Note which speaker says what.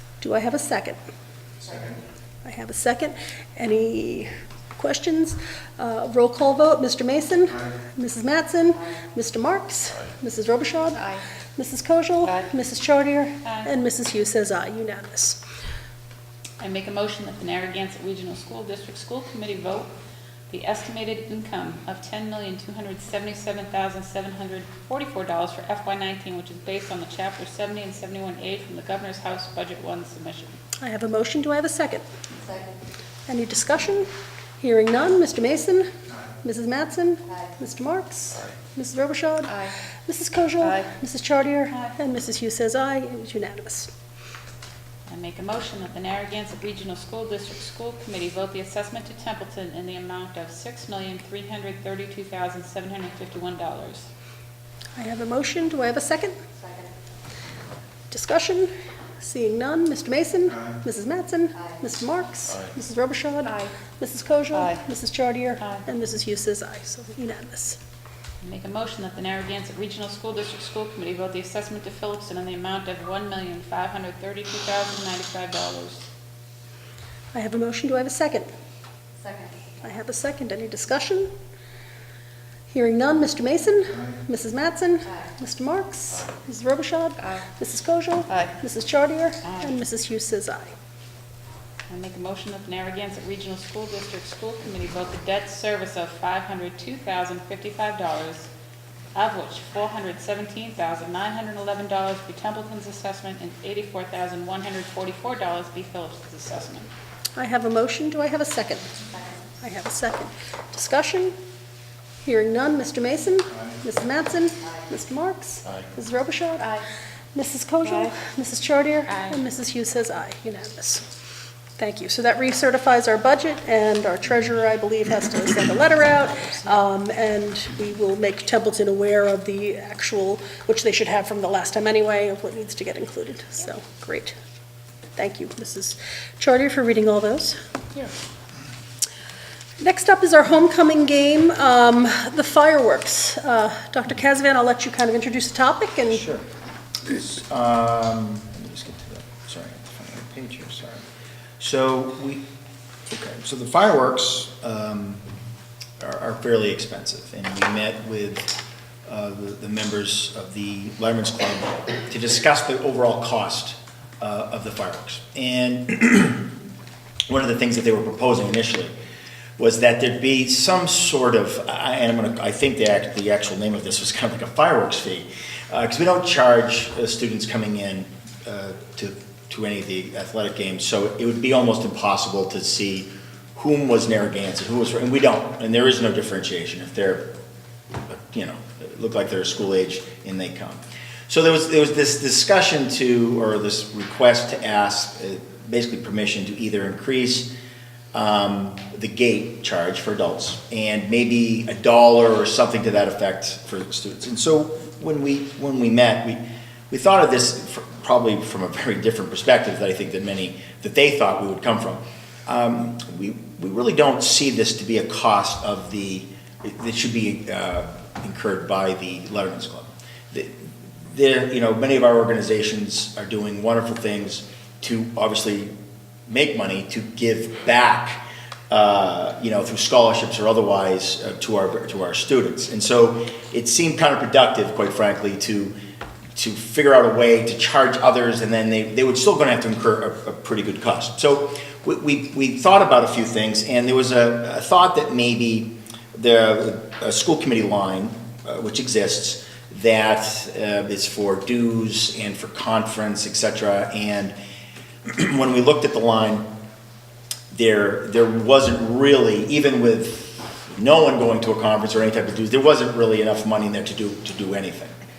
Speaker 1: Do I have a second? Second. I have a second. Any questions? Uh, Roll call vote, Mr. Mason? Mrs. Mattson? Mr. Marks? Mrs. Robichaud?
Speaker 2: Aye.
Speaker 1: Mrs. Kojal?
Speaker 2: Aye.
Speaker 1: Mrs. Chartier?
Speaker 2: Aye.
Speaker 1: And Mrs. Hughes says aye, unanimous.
Speaker 2: I make a motion that the Narragansett Regional School District School Committee vote the estimated income of ten million, two hundred seventy-seven thousand, seven hundred forty-four dollars for FY nineteen, which is based on the chapter seventy and seventy-one A from the Governor's House Budget One submission.
Speaker 1: I have a motion, do I have a second?
Speaker 3: Second.
Speaker 1: Any discussion? Hearing none, Mr. Mason? Mrs. Mattson? Mrs. Mr. Marks? Mrs. Robichaud?
Speaker 2: Aye.
Speaker 1: Mrs. Kojal?
Speaker 2: Aye.
Speaker 1: Mrs. Chartier?
Speaker 2: Aye.
Speaker 1: And Mrs. Hughes says aye, it was unanimous.
Speaker 2: I make a motion that the Narragansett Regional School District School Committee vote the assessment to Templeton in the amount of $6,332,751.
Speaker 1: I have a motion, do I have a second?
Speaker 3: Second.
Speaker 1: Discussion? Seeing none. Mr. Mason? Mrs. Mattson? Mr. Marks? Mrs. Robichaud?
Speaker 2: Aye.
Speaker 1: Mrs. Kojal?
Speaker 2: Aye.
Speaker 1: Mrs. Chartier?
Speaker 2: Aye.
Speaker 1: And Mrs. Hughes says aye, so unanimous.
Speaker 2: I make a motion that the Narragansett Regional School District School Committee vote the assessment to Phillipston in the amount of $1,532,095.
Speaker 1: I have a motion, do I have a second?
Speaker 3: Second.
Speaker 1: I have a second, any discussion? Hearing none. Mr. Mason? Mrs. Mattson? Mr. Marks? Mrs. Robichaud? Mrs. Kojal?
Speaker 2: Aye.
Speaker 1: Mrs. Chartier?
Speaker 2: Aye.
Speaker 1: And Mrs. Hughes says aye.
Speaker 2: I make a motion that the Narragansett Regional School District School Committee vote the debt service of $502,055, of which $417,911 be Templeton's assessment and $84,144 be Phillips's assessment.
Speaker 1: I have a motion, do I have a second? I have a second. Discussion? Hearing none, Mr. Mason? Mrs. Mattson? Mrs. Mr. Marks? Mrs. Robichaud? Mrs. Kojal? Mrs. Chartier?
Speaker 2: Aye.
Speaker 1: And Mrs. Hughes says aye, unanimous. Thank you. So that recertifies our budget, and our treasurer, I believe, has to send a letter out, um, and we will make Templeton aware of the actual, which they should have from the last time anyway, of what needs to get included. So, great. Thank you, Mrs. Chartier, for reading all those. Next up is our homecoming game, um, the fireworks. Uh, Dr. Kazavan, I'll let you kind of introduce the topic and.
Speaker 4: Sure. Um, let me just get to the, sorry, I have to find the page here, sorry. So we, okay, so the fireworks, um, are, are fairly expensive, and we met with, uh, the, the members of the Letterman's Club to discuss the overall cost, uh, of the fireworks. And one of the things that they were proposing initially was that there'd be some sort of, I- and I'm gonna, I think the act, the actual name of this was kind of like a fireworks fee, because we don't charge uh, students coming in uh, to, to any of the athletic games, so it would be almost impossible to see whom was Narragansett, who was, and we don't, and there is no differentiation. If they're you know, look like they're school age and they come. So there was, there was this discussion to, or this request to ask, uh, basically permission to either increase um, the gate charge for adults and maybe a dollar or something to that effect for students. And so when we, when we met, we, we thought of this fr- probably from a very different perspective that I think that many, that they thought we would come from. Um, We, we really don't see this to be a cost of the, that should be uh, incurred by the Letterman's Club. The- There, you know, many of our organizations are doing wonderful things to obviously make money, to give back, uh, you know, through scholarships or otherwise uh, to our, to our students. And so it seemed counterproductive, quite frankly, to, to figure out a way to charge others, and then they, they would still gonna have to incur a, a pretty good cost. So we, we, we thought about a few things, and there was a, a thought that maybe the, a school committee line, uh, which exists, that uh, is for dues and for conference, et cetera, and when we looked at the line, there, there wasn't really, even with no one going to a conference or any type of dues, there wasn't really enough money in there to do, to do anything.